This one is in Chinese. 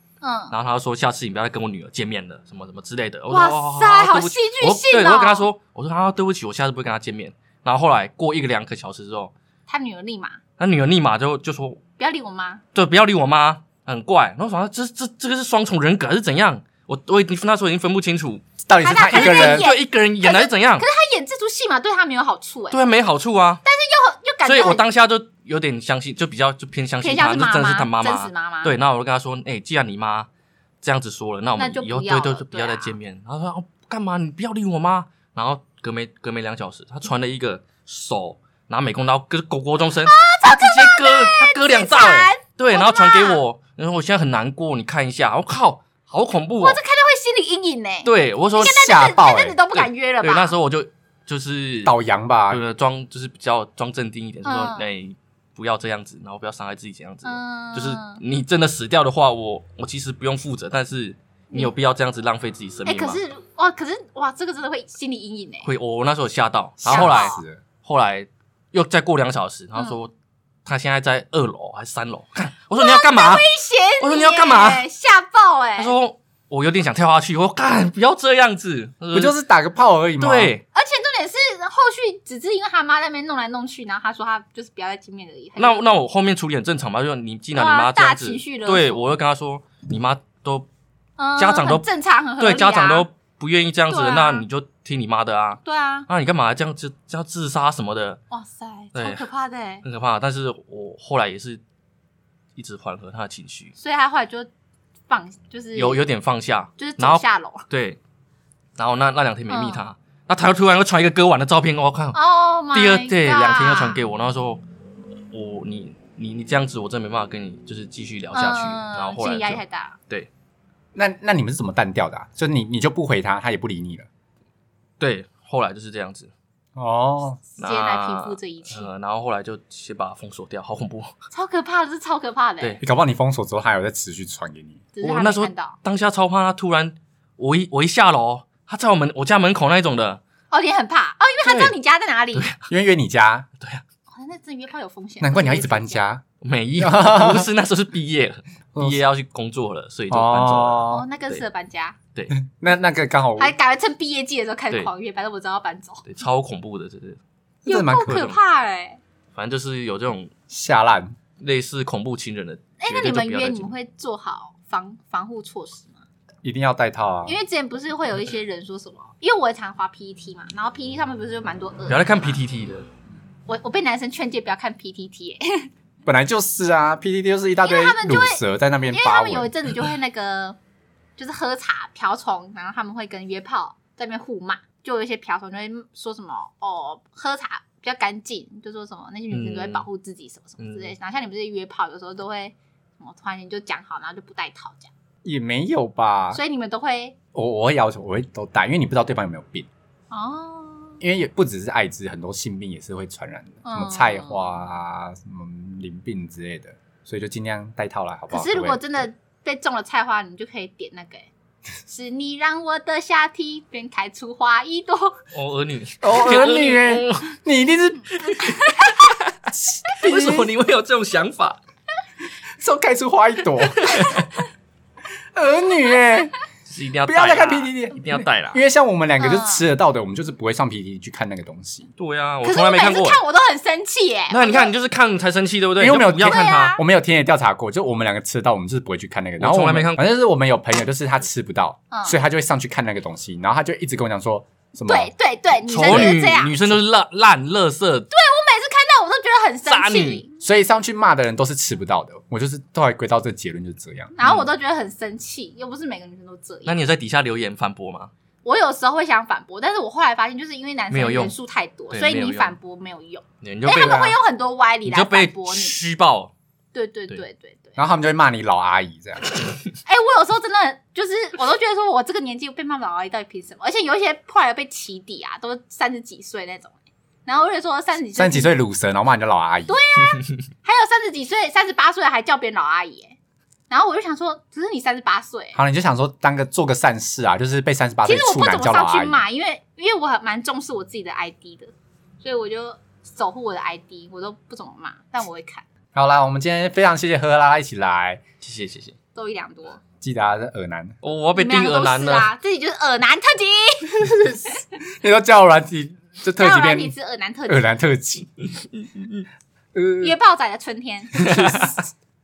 嗯，然后他就说下次你不要再跟我女儿见面了，什么什么之类的。我说哇哦塞好好对不起戏剧我性对，我就跟他哦说，我说啊，对不起，我下次不会跟他见面。然后后来过一个两个小时之后，他女儿立马他女儿立马就就说，不要理我妈，对，不要理我妈，很怪。然后我说这这这个是双重人格还是怎样？我我已经那时候已经分不清楚，到底是他一个他在人演就一个人演还是怎样可？是他演这出戏嘛，对他没有好处哎，对，没好处啊。又又感所以觉我很当下就有点相信，就比较就偏相信偏他，向那妈真的是他妈，妈真实妈妈，对，，那我就跟他说，哎、既然你妈这样子说了，那我们那就以后不对要对了就不对要再啊见面。然后他说哦，干嘛？你不要理我妈。然后隔没隔没两小时，他传了一个手拿美工刀割狗国中生，啊，他直接割他割两自刀、残哎，对，我的然后传给妈我，然后我现在很难过，你看一下，我靠，好恐怖哦哇，这！看到会心理阴影哎，对，我说现在在吓爆那哎阵子都不敢约了吧？对，那时候我就就是倒羊吧对？对装就是比较装镇定一点，就说嗯哎、不要这样子，然后不要伤害自己这样子。嗯，就是你真的死掉的话，我我其实不用负责，但是你有必要这样子浪费自己生哎，命可吗？是哇，可是哇，这个真的会心理阴影哎，会，我我那时候有吓到，吓然后后来到死了后来又再过两小时，嗯然后说、他现在在二楼还是三楼， 我说你要干嘛？威胁我说你要干嘛？吓爆哎，他说我有点想跳下去，我说干不要这样子，呃不就是打个炮而已吗？，对？而且重点是，后续只是因为他妈在那边弄来弄去，然后他说他就是不要再见面而已。他就那那我后面处理很正常嘛，就你既然你哇妈这样大情子绪，勒索对我又跟他说你妈都嗯家长都很正常， 很合理、啊对家长都不愿意这样子，对啊那你就听你妈的啊。对啊，那你干嘛这样子，这样自杀什么的？哇塞，对超可怕的欸。很可怕。但是我后来也是一直缓和他的情绪，所以他后来就放，就是有有点放下，就是然走后下楼。对，然后那那两天没密他，那他又突然又传一个割腕的照片给我看，哦、oh，第二对两天又传给我，我，然后说我你你你这样子，我真的没办法跟你就是继续聊嗯下去。然后后心来理压力太就大了。那那你们是怎么淡掉的啊？就你你就不回他，他也不理你了。对，后来就是这样子，哦，时间来平复那这一切，呃，然后后来就先把它封锁掉，好恐怖。超可怕的，这超可怕的欸。对搞不好你封锁之后，他还有在持续传给你。只是我他那没时候看到，当下超怕他，突然我一我一下楼，他在我们我家门口那一种的，哦，你很怕哦，因为他知道对你家在哪里。因为约你家，哦，那真的约炮有风险。难怪你要一直搬。家。没 有，不是那时候是毕业了，嗯毕业要去工作了，所以就搬走了。哦，，那更适合搬家，那那个刚好还赶快趁毕业季的时候开始对狂约，反正我知道要搬走。对，超恐怖的，这是，真有的蛮够可可怕哎、反正就是有这种下烂。类似恐怖情人的哎、那绝你对就们不要约再你进们会做好防防护措施吗？一定要戴套啊因！为之前不是会有一些人说什么，因为我也常滑 PPT 嘛，然后 PPT 上面不是有蛮多恶不要再看 PTT 的，我我被男生劝诫不要看 PPT，、欸、本来就是啊，PDD 就是一大堆因为他们就会乳蛇在那 边因为发他们有一文，阵子就会那个， 就是喝茶瓢虫，然后他们会跟约炮在那边互骂，就有一些瓢虫就会说什么哦，喝茶比较干净，就说什么那些女生都会保护自己什么什么之嗯类的。然后像你们这些约炮，有时候都会什么突然间就讲好，然后就不带套这样，也没有吧？所以你们都会我我会要求我会都戴，因为你不知道对方有没有病，哦，因为也不只是艾滋，很多性病也是会传染的，嗯什么菜花啊，什么淋病之类的，所以就尽量戴套来，好不可好？是如各果位真的被中了菜花，你就可以点那个、欸是你让我的下体变开出花一朵，哦，儿女，哦儿女儿哦你一定 是 为什么你会有这种想法？说开出花一 朵，儿女哎、是一定要不要带再看啦 PTT 啊一定要带啦因。为像我们两个就是嗯吃得到的，我们就是不会上 PPT 去看那个东西。对啊，我可是从来我没每次看过。看我都很生气耶、那你看，你就是看才生气，对不对？因为我们有你就不要看对啊他，我们有田野调查过，就我们两个吃得到，我们就是不会去看那个。然后从来我们没看过反正是我们有朋友，就是他吃不到，嗯所以他就会上去看那个东西，然后他就一直跟我讲说什么。对对对，女生丑就是女这样，女生都是烂烂垃圾，每次看到我都觉得很渣生气女，所以上去骂的人都是吃不到的，我就是后来归到这个结论就是这样。然后我都觉得很生气，又不是每个女生都这嗯那样。你有在底下留言反驳吗？我有时候会想反驳，但是我后来发现，就是因为男生没有用人数太多，对所以没有你用反驳没有用，你就因为被哎他们会用很多歪理你来就反被驳你。虚报，对对对对对对。然后他们就会骂你老阿姨这样，哎、我有时候真的就是，我都觉得说我这个年纪被骂老阿姨到底凭什么？而且有一些后来被起底啊，都三十几岁那种、然后我就说三十几岁，三十几，岁乳蛇，然后骂人家老阿姨。对啊，还有三十几岁、三十八岁还叫别人老阿姨、哎然后我就想说，只是你三十八岁、好，你就想说当个做个善事啊，就是被三十八其岁实我处不怎男么叫老上阿去姨。骂，因为因为我很蛮重视我自己的 ID 的，所以我就守护我的 ID，我都不怎么骂，但我会看，好啦，我们今天非常谢谢和拉拉一起来，谢谢谢谢。都一两多。记得啊，这耳男，我我要被你们定两个耳都男是了，啊，这里就是耳男特辑， 你都叫我软体，这特当辑然你变是耳男特耳辑，男特辑。 呃约炮仔的春天，